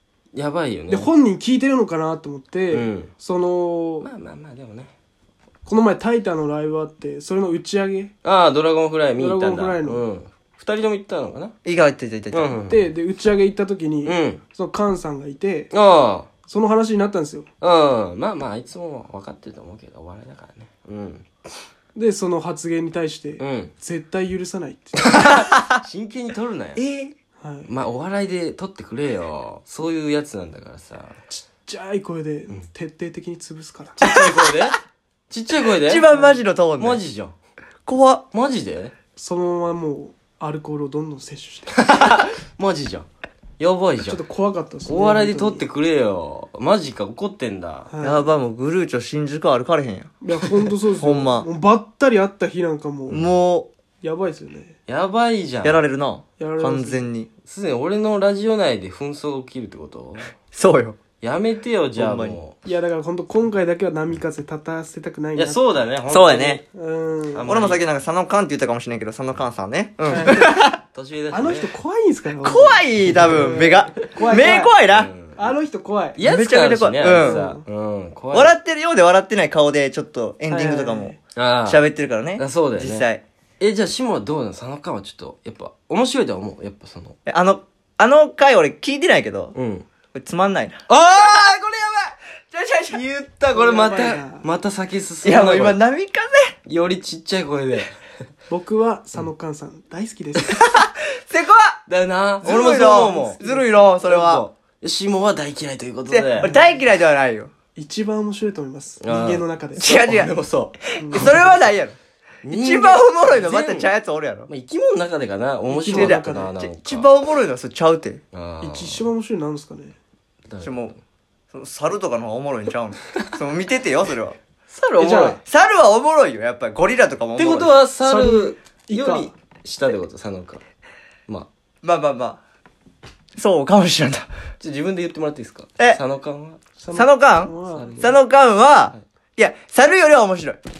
やばいよねで本人聞いてるのかなと思って、うんそのまあまあまあでもねこの前タイタンのライブあってそれの打ち上げああ、ドラゴンフライ見に行ったんだ。ドラゴンフライのうん。二人とも行ったのかないいか、言ってた、言ってた。うんうん。でで打ち上げ行った時に、うん。そのカンさんがいてあその話になったんですよあ。うん。まあまあ、あいつも分かってると思うけど、お笑いだからね。うん。でその発言に対して、うん。絶対許さないって、真剣に撮るなよえ。ーはい、まあ、お笑いで撮ってくれよ。そういうやつなんだからさ。ちっちゃい声で徹底的に潰すから、ちっちゃい 声でちっちゃい声で一番マジのトーンね。マジじゃん。怖っ。マジでそのままもうアルコールをどんどん摂取してマジじゃん。やばいじちゃょっとん。怖かったですねお笑いで撮っ本てくれよ。マジか、怒ってんだ。はいやばい、もうグルーチョ新宿歩かれへんやん。当にいや本当そうですよほんまもうばったり会った日なんかもうもやばいですよねやばいじゃう、やらん。れるな。やられます完全に。すでに俺のラジオ内で紛争が起きるってことそうよ。やめてよ、じゃあほんまにもう。いやだから本当今回だけは波風立たせたくないいなや、そうだね。そうやねうーあん俺もさっきなんか佐野勘って言ったかもしれんけど、佐野勘さんね。うん。本当に。年上だし、ね。あの人怖いんすかね怖い、多分、目が。怖い怖い目怖いな。あの人怖いいやつからしね、めちゃめちゃあいつはうん。怖い。笑ってるようで笑ってない顔で、ちょっとエンディングとかはいもああ。喋ってるからね。あそうだよね実際。え、じゃあ、シモはどうなの佐野間はちょっと、やっぱ、面白いとは思う。やっぱその。えあの、あの回俺聞いてないけど、こうん。れつまんないな。ああこれやばいちょいちょいちょい言ったこれまやばいたな、また先進いむや、もなう今、こ波風れよりちっちゃい声で。僕は佐野寛さん大好きですせこわだよな。ず俺もるいそう思なう。ずるいな、それは。。シモは大嫌いということでで。俺大嫌いではないよ。一番面白いと思いますあ人ー間の中で違う違俺う。もそそれはないやろ。う。一番おもろいのまた全部ちゃうやつおるやろま。あ生き物の中でかな。面白い違うか違うな。なんかち一。番おもろいのはそれちゃうて。あー一番面白いのなんですかねしもう、その猿とかの方がおもろいんちゃ うんその見ててよ、それは。猿おもえじろいゃ。猿はおもろいよ、やっぱり。ゴリラとかもおもってろい。ことは猿よ猿以下り下ってこと佐野かままあまあまあ。そうかもしれんな。あちょ自分で言ってもらっていいですかえ佐野感は佐佐野さん勘は佐野勘は、いや、猿よりは面白い。